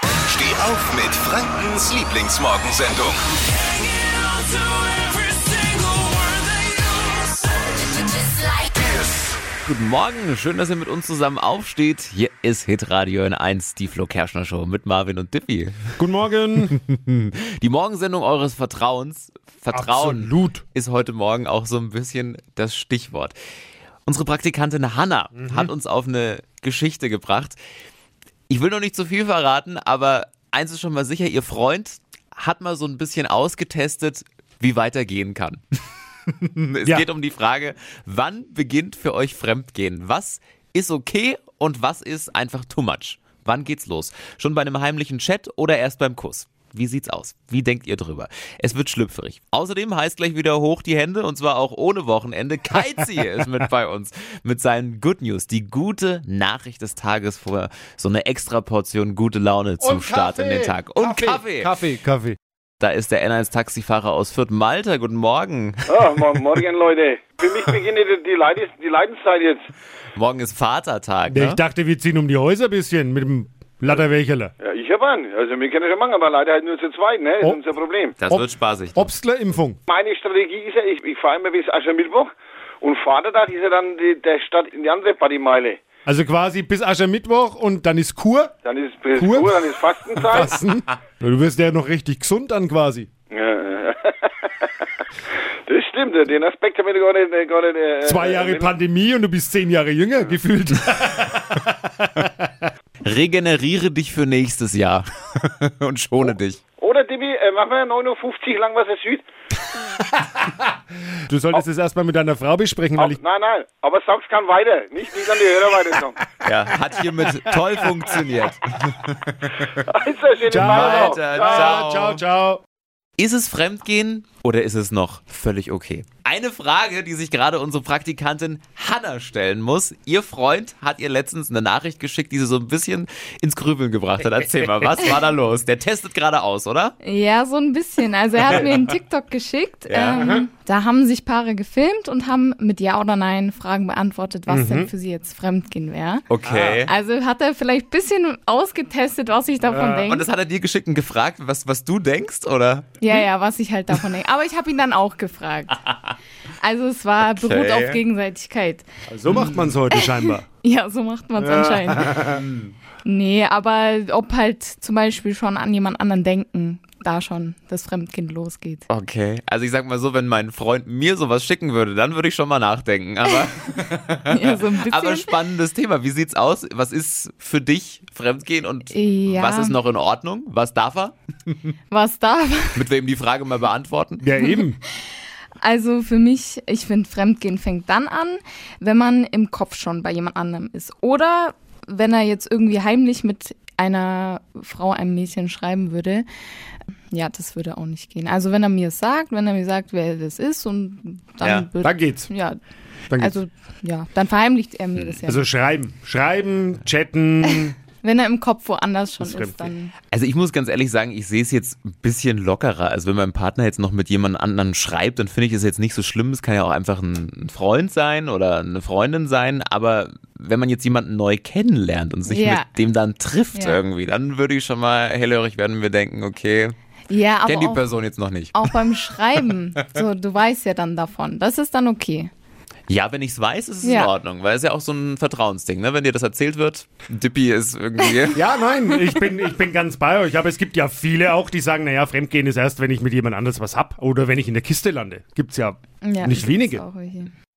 Frankens Lieblingsmorgensendung. Guten Morgen, schön, dass ihr mit uns zusammen aufsteht. Hier ist Hitradio N1, die Flo Kerschner Show mit Marvin und Dippy. Guten Morgen. Die Morgensendung eures Vertrauens. Vertrauen Absolut. ist heute Morgen auch so ein bisschen das Stichwort. Unsere Praktikantin Hanna hat uns auf eine Geschichte gebracht. Ich will noch nicht zu viel verraten, aber eins ist schon mal sicher, ihr Freund hat mal so ein bisschen ausgetestet, wie weitergehen kann. es Ja. geht um die Frage, wann beginnt für euch Fremdgehen? Was ist okay und was ist einfach too much? Wann geht's los? Schon bei einem heimlichen Chat oder erst beim Kuss? Wie sieht's aus? Wie denkt ihr drüber? Es wird schlüpfrig. Außerdem heißt gleich wieder hoch die Hände und zwar auch ohne Wochenende. Keizi ist mit bei uns mit seinen Good News. Die gute Nachricht des Tages vor so eine extra Portion gute Laune zum Start in den Tag. Und Kaffee. Kaffee, Kaffee. Da ist der N1-Taxifahrer aus Fürth. Malta, guten Morgen. Ja, Ah, mo- morgen, Leute. Für mich beginnt die, die, Leides, die Leidenszeit jetzt. Morgen ist Vatertag. Nee, Ne? ich dachte, wir ziehen um die Häuser ein bisschen mit dem Latterwächerle. Ja, ich hab einen. Also, wir können schon machen, aber leider halt nur zu zweit, ne? Das Oh. ist unser Problem. Das Ob- wird spaßig. Obstlerimpfung. Meine Strategie ist ja, ich, ich fahre immer bis Aschermittwoch und Vatertag ist ja dann die, der Stadt in die andere Partymeile. Also quasi bis Aschermittwoch und dann ist Kur. Dann ist es Kur? Kur, dann ist Fastenzeit. Fasten. du wirst ja noch richtig gesund dann quasi. Ja, ja. das stimmt, den Aspekt haben wir gar nicht. äh, Gar nicht äh, Zwei äh, Jahre mit- Pandemie und du bist zehn Jahre jünger gefühlt. Regeneriere dich für nächstes Jahr Oh. und schone dich. Oder, Dibi, äh, machen wir 9.50 Uhr Langwasser Süd. Du solltest es erstmal mit deiner Frau besprechen, Auch, weil ich. nein, nein, aber sag's kann weiter. Nicht, nicht an die Hörer weiter sagen. Ja, hat hiermit toll funktioniert. Also, schönen Feierabend. Malta, Ah, ciao, ciao. Ist es Fremdgehen oder ist es noch völlig okay? Eine Frage, die sich gerade unsere Praktikantin Hanna stellen muss. Ihr Freund hat ihr letztens eine Nachricht geschickt, die sie so ein bisschen ins Grübeln gebracht hat. Erzähl mal, was war da los? Der testet gerade aus, oder? Ja, so ein bisschen. Also er hat mir einen TikTok geschickt. Ja. Mhm. Ähm, da haben sich Paare gefilmt und haben mit Ja oder Nein Fragen beantwortet, was Mhm. denn für sie jetzt Fremdgehen wäre. Okay. Also hat er vielleicht ein bisschen ausgetestet, was ich davon Und denke. das hat er dir geschickt und gefragt, was, was du denkst, oder? Ja, ja, was ich halt davon denke. Aber ich habe ihn dann auch gefragt. Also es war beruht auf Gegenseitigkeit. So macht man es heute scheinbar. Ja, so macht man es anscheinend. Nee, aber ob halt zum Beispiel schon an jemand anderen denken, da schon das Fremdgehen losgeht. Okay. Also ich sag mal so, wenn mein Freund mir sowas schicken würde, dann würde ich schon mal nachdenken. Aber, Ja, so ein bisschen. aber spannendes Thema. Wie sieht's aus? Was ist für dich Fremdgehen und Ja. was ist noch in Ordnung? Was darf er? was da war. Mit wem die Frage mal beantworten? Ja, eben. Also für mich, ich finde, Fremdgehen fängt dann an, wenn man im Kopf schon bei jemand anderem ist. Oder wenn er jetzt irgendwie heimlich mit einer Frau, einem Mädchen schreiben würde. Ja, das würde auch nicht gehen. Also wenn er mir es sagt, wenn er mir sagt, wer das ist und dann Ja, wird, Dann geht's. ja, Dann geht's. also ja, dann verheimlicht er mir das ja. Also schreiben. Schreiben, chatten. wenn er im Kopf woanders schon Das ist, Fremdgehen. dann Also ich muss ganz ehrlich sagen, ich sehe es jetzt ein bisschen lockerer. Also wenn mein Partner jetzt noch mit jemand anderen schreibt, dann finde ich es jetzt nicht so schlimm. Es kann ja auch einfach ein Freund sein oder eine Freundin sein. Aber wenn man jetzt jemanden neu kennenlernt und sich Ja. mit dem dann trifft Ja. irgendwie, dann würde ich schon mal hellhörig werden und mir denken, okay, ja, aber kenn die auch, Person jetzt noch nicht. auch beim Schreiben, so du weißt ja dann davon. Das ist dann okay. Ja, wenn ich es weiß, ist es Ja. in Ordnung, weil es ist ja auch so ein Vertrauensding, ne? Wenn dir das erzählt wird, Dippy ist irgendwie. Ja, nein, ich bin, ich bin ganz bei euch. Aber es gibt ja viele auch, die sagen, naja, Fremdgehen ist erst, wenn ich mit jemand anders was hab oder wenn ich in der Kiste lande. Gibt's ja, Ja, nicht das ist wenige. auch okay.